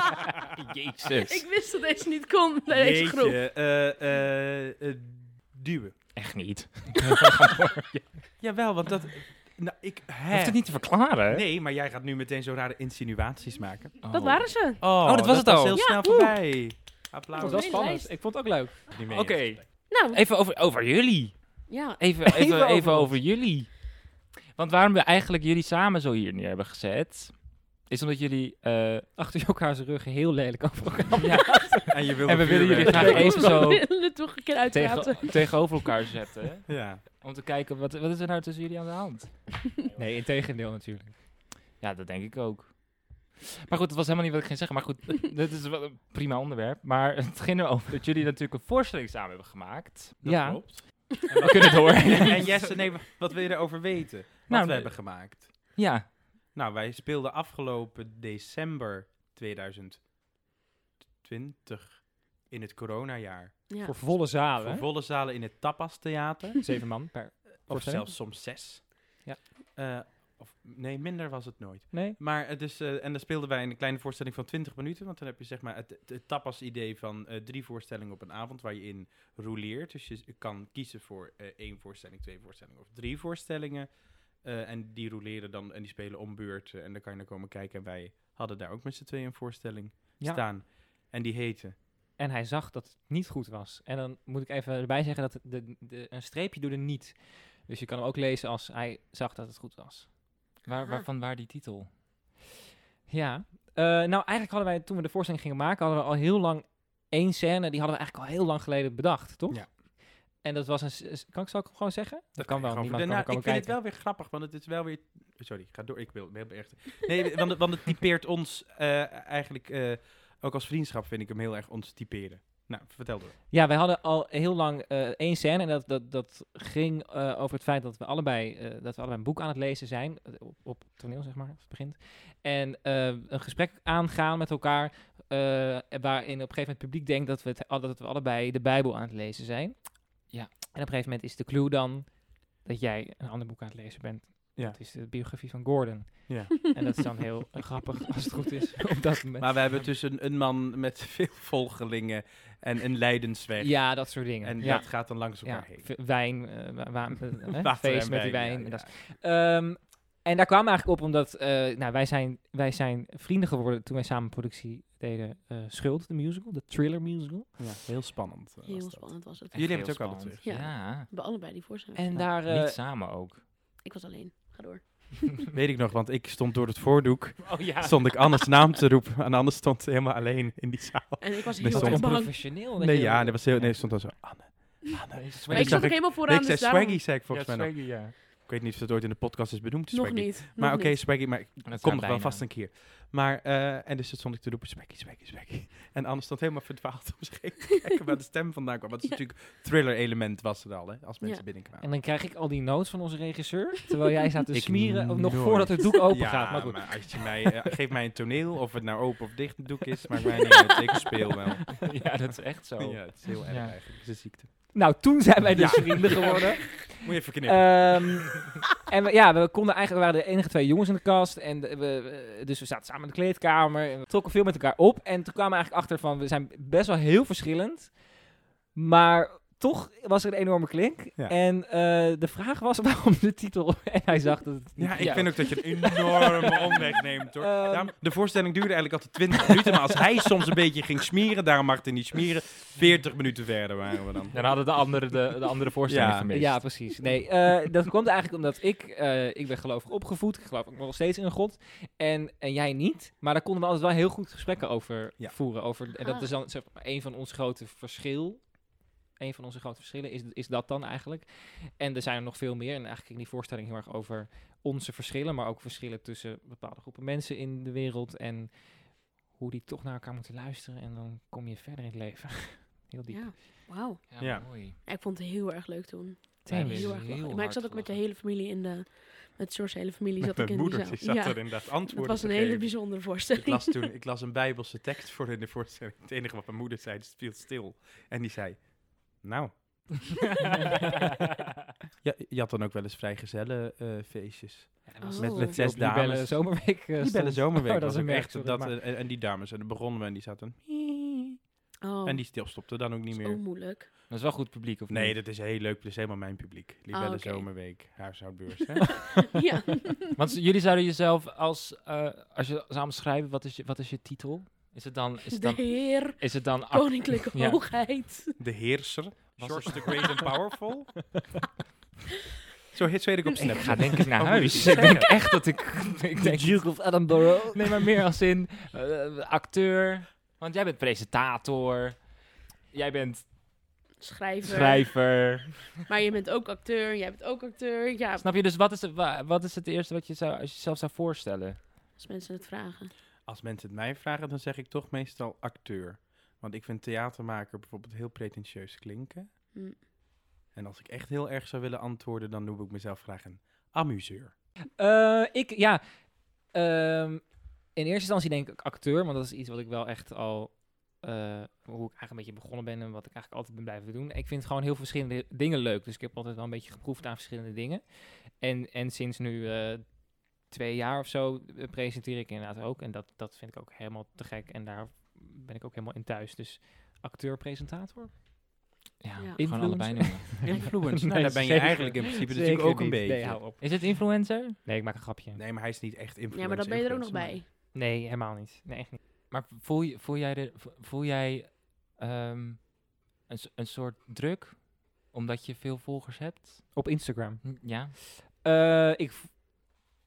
Jezus. Ah. Ik wist dat deze niet kon bij deze Jeetje, groep. eh, eh, eh, duwen. Echt niet. Jawel, want dat... Nou, ik... Je hoeft Hè. het niet te verklaren. Nee, maar jij gaat nu meteen zo rare insinuaties maken. Dat waren ze. Oh, dat was het al. heel Ja, snel woe. voorbij. Ah, Dat Applaus. was wel Mijn spannend. lijst. Ik vond het ook leuk. Oké. Nou, Even over, over jullie. ja. Even, even, Even over even, over, ons. jullie. Want waarom we eigenlijk jullie samen zo hier neer hebben gezet... is omdat jullie... eh, Achter elkaar zijn rug heel lelijk over elkaar. En, je wilde en we willen vuurwerk. jullie graag even zo We willen het toch een keer uitpraten. tegen, tegenover elkaar zetten. Ja. Om te kijken, wat, wat is er nou tussen jullie aan de hand? Nee, in tegendeel natuurlijk. Ja, dat denk ik ook. Maar goed, dat was helemaal niet wat ik ging zeggen. Maar goed, dit is wel een prima onderwerp. Maar het ging erover dat jullie natuurlijk een voorstelling samen hebben gemaakt. Dat Ja. klopt. We kunnen door. En, en Jesse, nee, wat wil je erover weten? Wat Nou, we nee. hebben gemaakt. Ja, Nou, wij speelden afgelopen december 2020 in het coronajaar. Ja. Voor volle zalen. Voor Nou, hè? volle zalen in het Tapas Theater. Zeven man per. Of Voorstelling? zelfs soms zes. Ja. Eh, of, nee, minder was het nooit. Nee? Maar eh, dus, eh, en dan speelden wij een kleine voorstelling van 20 minuten. Want dan heb je zeg maar het, het tapas-idee van eh, drie voorstellingen op een avond waar je in rouleert. Dus je s- kan kiezen voor eh, één voorstelling, twee voorstellingen of drie voorstellingen. Eh, en die rouleren dan en die spelen om beurt. eh, en dan kan je naar komen kijken. En wij hadden daar ook met z'n tweeën een voorstelling Ja. staan. En die heette. En hij zag dat het niet goed was. En dan moet ik even erbij zeggen dat de, de, een streepje doet er niet. Dus je kan hem ook lezen als hij zag dat het goed was. waar, Ah. waarvan waar die titel? Ja. Eh, nou, eigenlijk hadden wij toen we de voorstelling gingen maken, hadden we al heel lang één scène. Die hadden we eigenlijk al heel lang geleden bedacht, toch? Ja. En dat was een. s- s- Kan ik zal ik gewoon zeggen? Dat kan kan wel. gewoon Niemand verder- kan komen Nou, ik vind het kijken. wel weer grappig, want het is wel weer... Sorry, ga door. Ik wil ik wil echt... Nee, want, het- want het typeert ons eh, eigenlijk... eh, ook als vriendschap vind ik hem heel erg ons typeren. Nou, vertel door. Ja, wij hadden al heel lang eh, één scène. En dat, dat, dat ging eh, over het feit dat we, allebei, eh, dat we allebei een boek aan het lezen zijn. eh, Op, op toneel, zeg maar, als het begint. En eh, een gesprek aangaan met elkaar. eh, waarin op een gegeven moment het publiek denkt dat we, het, al- dat we allebei de Bijbel aan het lezen zijn. Ja. En op een gegeven moment is de clue dan dat jij een ander boek aan het lezen bent. Ja. Dat is de biografie van Gordon. Ja. En dat is dan heel eh, grappig als het goed is op dat moment. Maar we hebben dus een, een man met veel volgelingen en een leidensweg. ja, dat soort dingen. En ja. dat gaat dan langs elkaar ja, heen. v- wijn, eh, wa- wa- eh, hè, Water feest en met die wijn, wijn. ja, en, dat ja. is- Ehm, en daar kwamen we eigenlijk op omdat eh, nou, wij, zijn, wij zijn vrienden geworden toen wij samen productie deden. eh, Schuld, de musical, de thriller musical. Ja, heel spannend. eh, was Heel dat. spannend was het. Jullie hebben het ook alle altijd twee gezien. Ja. Nou, We allebei die voorstelling. En daar... eh, Niet samen ook. Ik was alleen. Ga door. Weet ik nog, want ik stond door het voordoek, Oh ja. stond ik Anne's naam te roepen. En Anne stond helemaal alleen in die zaal. En ik was Best heel wat wel erg bang. onprofessioneel. Oh, dat Nee, je- ja, dat was heel, nee, stond dan zo, Anne. Nee, is Maar ik zag zat zwaar. ook ik- helemaal Nee, vooraan. ik zei dus daarom- Swaggy, zei ik volgens ja, mij nog. Swaggy, ja. Ik weet niet of dat ooit in de podcast is benoemd, Nog Swaggy. niet. Maar nog oké, niet. Swaggy, maar Dat Komt kan nog wel bijna. vast een keer. Maar, eh, en dus dat stond ik te roepen, spekkie, spekkie, spekkie. En Anne stond helemaal verdwaald om zich heen te kijken waar de stem vandaan kwam. Want het is natuurlijk thriller-element was er al, hè, als mensen Ja. binnenkwamen. En dan krijg ik al die notes van onze regisseur. Terwijl jij staat te Ik smieren. of Nog nooit. voordat het doek open gaat. Maar goed. als je mij, eh, geef mij een toneel, of het nou open of dicht een doek is, maakt mij niet uit. Ik speel wel. ja, dat is echt zo. Ja, het is heel erg Ja. eigenlijk. Het is een ziekte. Nou, toen zijn wij dus Ja. vrienden geworden. Moet je even knippen. Ehm, Eh, en we, ja, we konden eigenlijk, we waren de enige twee jongens in de kast. En de- we, eh, dus we zaten samen in de kleedkamer. En we trokken veel met elkaar op. En toen kwamen we eigenlijk achter van, we zijn best wel heel verschillend. Maar toch was er een enorme klink. Ja. En eh, de vraag was waarom de titel. En hij zag dat het niet ja, ik jou- vind ook dat je een enorme omweg neemt, hoor. Ehm. Daarom- de voorstelling duurde eigenlijk altijd 20 minuten, maar als hij soms een beetje ging smeren, daarom mag hij niet smeren, 40 minuten verder waren we dan. Dan hadden de andere de, de andere voorstelling Ja. gemist. Ja, precies. Nee, eh, dat komt eigenlijk omdat ik, eh, ik ben gelovig opgevoed. Ik geloof ook nog steeds in God. En, en jij niet. Maar daar konden we altijd wel heel goed gesprekken over Ja. voeren. Over, en dat Ah. is dan zeg maar, een van ons grote verschil. Een van onze grote verschillen is, is dat dan eigenlijk. En er zijn er nog veel meer. En eigenlijk ging die voorstelling heel erg over onze verschillen. Maar ook verschillen tussen bepaalde groepen mensen in de wereld. En hoe die toch naar elkaar moeten luisteren. En dan kom je verder in het leven. Heel diep. Ja, wauw. Ja, Ja. mooi. Ja, ik vond het heel erg leuk toen. Wij hebben Thanks. Heel erg heel leuk. Maar ik zat hard ook met de gelachen. hele familie in de... Met George's hele familie zat Mijn ik in moeder, die zaal. die zat ja, er inderdaad dat antwoorden was te een hele geven. bijzondere Ik voorstelling. las toen ik las een bijbelse tekst voor in de voorstelling. Het enige wat mijn moeder zei, het viel stil. En die zei, nou. ja, je had dan ook wel eens vrijgezellen eh, feestjes. was Met, Oh. met zes Die bellen dames. zomerweek. eh, Die bellen stond. zomerweek. Oh, dat dat was is een ook merk, echt, sorry, dat, maar- eh, en, en die dames. En dan begonnen we en die zaten... Oh, En die stilstopte dan ook niet dat is meer. ook moeilijk. Dat is wel goed publiek, of Nee, niet? dat is heel leuk. Dat is helemaal mijn publiek. Libelle Ah, oké. Zomerweek, huishoudbeurs. Hè? ja. Want jullie zouden jezelf als... eh, als je samen schrijven, wat is je, wat is je titel? Is het dan... Is het De dan, heer, is het Oh, dan act- koninklijke Ja. hoogheid. De heerser. Was George the Great and Powerful. Zo heet ik op Snap. Ik ga denk ik naar Oh, moet huis. ik Ik denk echt dat ik... ik De denk, Duke of Edinburgh. nee, maar meer als in eh, acteur. Want jij bent presentator. Jij bent Schrijver. schrijver. Maar je bent ook acteur, jij bent ook acteur. Ja, Snap je? Dus wat is, het, wa- wat is het eerste wat je zou, als je jezelf zou voorstellen? als mensen het vragen. Als mensen het mij vragen, dan zeg ik toch meestal acteur. Want ik vind theatermaker bijvoorbeeld heel pretentieus klinken. Hm. En als ik echt heel erg zou willen antwoorden, dan noem ik mezelf graag een amuseur. Eh, ik, ja. ehm, in eerste instantie denk ik acteur, want dat is iets wat ik wel echt al. eh, hoe ik eigenlijk een beetje begonnen ben en wat ik eigenlijk altijd ben blijven doen. Ik vind gewoon heel veel verschillende dingen leuk. Dus ik heb altijd wel een beetje geproefd aan verschillende dingen. En, en sinds nu eh, twee jaar of zo eh, presenteer ik inderdaad ook. En dat, dat vind ik ook helemaal te gek. En daar ben ik ook helemaal in thuis. Dus acteur, presentator. Ja, gewoon Influencer. allebei noemen. Influencer. Nou, Nee, daar ben je zeker- eigenlijk in principe natuurlijk Zeker ook een niet. beetje. Nee, hou op. Is het influencer? Nee, ik maak een grapje. Nee, Nee, maar hij is niet echt influencer. Ja, maar dat ben je er ook nog influencer, bij. helemaal niet. Nee, echt niet. Maar voel, je- voel jij, de, vo- voel jij ehm, een, s- een soort druk? Omdat je veel volgers hebt? Op Instagram. Hm, Ja. Eh, ik. v-